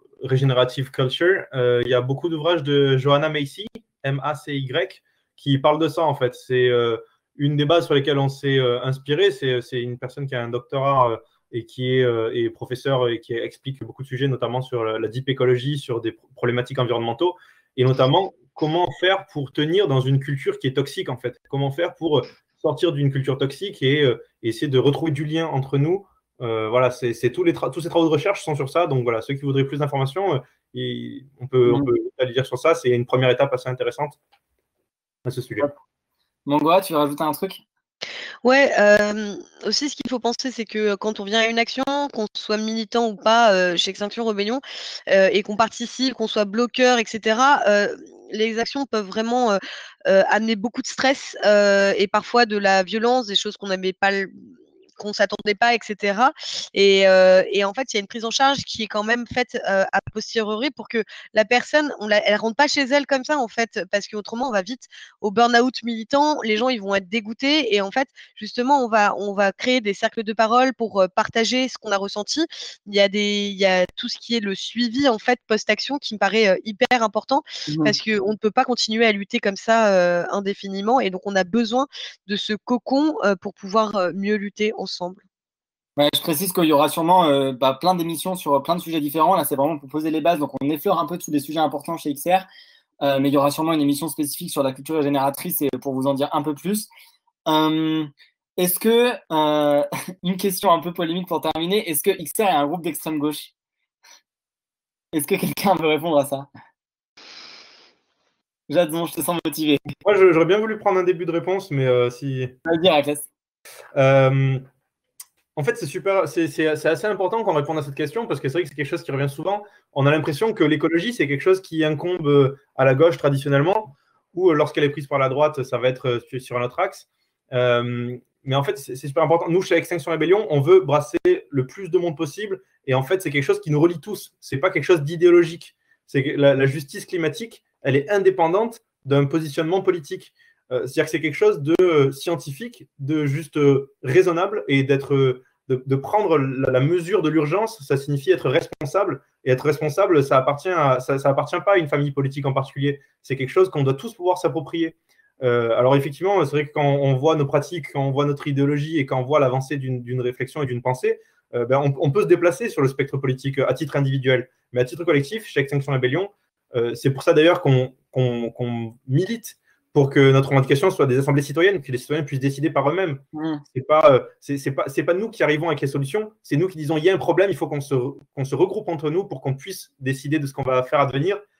Regenerative Culture, il y a beaucoup d'ouvrages de Johanna Macy, M-A-C-Y, qui parlent de ça en fait. C'est une des bases sur lesquelles on s'est inspiré. C'est une personne qui a un doctorat et qui est, est, professeur et qui explique beaucoup de sujets, notamment sur la, la deep écologie, sur des problématiques environnementaux, et notamment comment faire pour tenir dans une culture qui est toxique, en fait Comment faire pour euh, sortir d'une culture toxique et euh, essayer de retrouver du lien entre nous euh, Voilà, c'est tous, les tous ces travaux de recherche sont sur ça. Donc voilà, ceux qui voudraient plus d'informations, on peut, on peut aller dire sur ça. C'est une première étape assez intéressante à ce sujet. Mongoa, tu veux rajouter un truc? Ouais, aussi ce qu'il faut penser, c'est que quand on vient à une action, qu'on soit militant ou pas chez Extinction Rebellion, et qu'on participe, qu'on soit bloqueur, etc., les actions peuvent vraiment amener beaucoup de stress et parfois de la violence, des choses qu'on n'avait pas qu'on s'attendait pas, etc. Et, euh, et, en fait, il y a une prise en charge qui est quand même faite euh, a posteriori pour que la personne, on la, elle rentre pas chez elle comme ça, en fait, parce qu'autrement, on va vite au burn-out militant. Les gens, ils vont être dégoûtés. Et en fait, justement, on va, on va créer des cercles de parole pour euh, partager ce qu'on a ressenti. Il y a des, il y a tout ce qui est le suivi, en fait, post-action qui me paraît euh, hyper important mmh parce qu'on ne peut pas continuer à lutter comme ça indéfiniment. Et donc, on a besoin de ce cocon pour pouvoir mieux lutter ensemble. je précise qu'il y aura sûrement euh, bah, plein d'émissions sur plein de sujets différents. Là, c'est vraiment pour poser les bases. Donc, on effleure un peu tous les sujets importants chez XR. Euh, mais il y aura sûrement une émission spécifique sur la culture génératrice et pour vous en dire un peu plus. Euh, est-ce que, une question un peu polémique pour terminer, est-ce que XR est un groupe d'extrême gauche? Est-ce que quelqu'un veut répondre à ça? Jadon, je te sens motivé. Moi, j'aurais bien voulu prendre un début de réponse, mais si. Vas-y, Araclès. Euh, en fait, c'est super, c'est assez important qu'on réponde à cette question parce que c'est vrai que c'est quelque chose qui revient souvent. On a l'impression que l'écologie, c'est quelque chose qui incombe euh, à la gauche traditionnellement, ou euh, lorsqu'elle est prise par la droite, ça va être sur un autre axe. mais en fait, c'est super important. Nous, chez Extinction Rebellion, on veut brasser le plus de monde possible. Et en fait, c'est quelque chose qui nous relie tous. C'est pas quelque chose d'idéologique. C'est la justice climatique, elle est indépendante d'un positionnement politique. Euh, c'est-à-dire que c'est quelque chose de euh, scientifique, de juste euh, raisonnable et d'être de, prendre la, mesure de l'urgence, ça signifie être responsable. Et être responsable, ça appartient ça, appartient pas à une famille politique en particulier. C'est quelque chose qu'on doit tous pouvoir s'approprier. alors effectivement, c'est vrai que quand on voit nos pratiques, quand on voit notre idéologie et quand on voit l'avancée d'une réflexion et d'une pensée, ben, on, peut se déplacer sur le spectre politique à titre individuel. Mais à titre collectif, chez Extinction Rebellion, c'est pour ça d'ailleurs qu'on milite pour que notre revendication soit des assemblées citoyennes, que les citoyens puissent décider par eux-mêmes. Mm. C'est pas, euh, c'est, pas, pas nous qui arrivons avec les solutions, c'est nous qui disons il y a un problème, il faut qu'on se, qu'on se regroupe entre nous pour qu'on puisse décider de ce qu'on va faire advenir.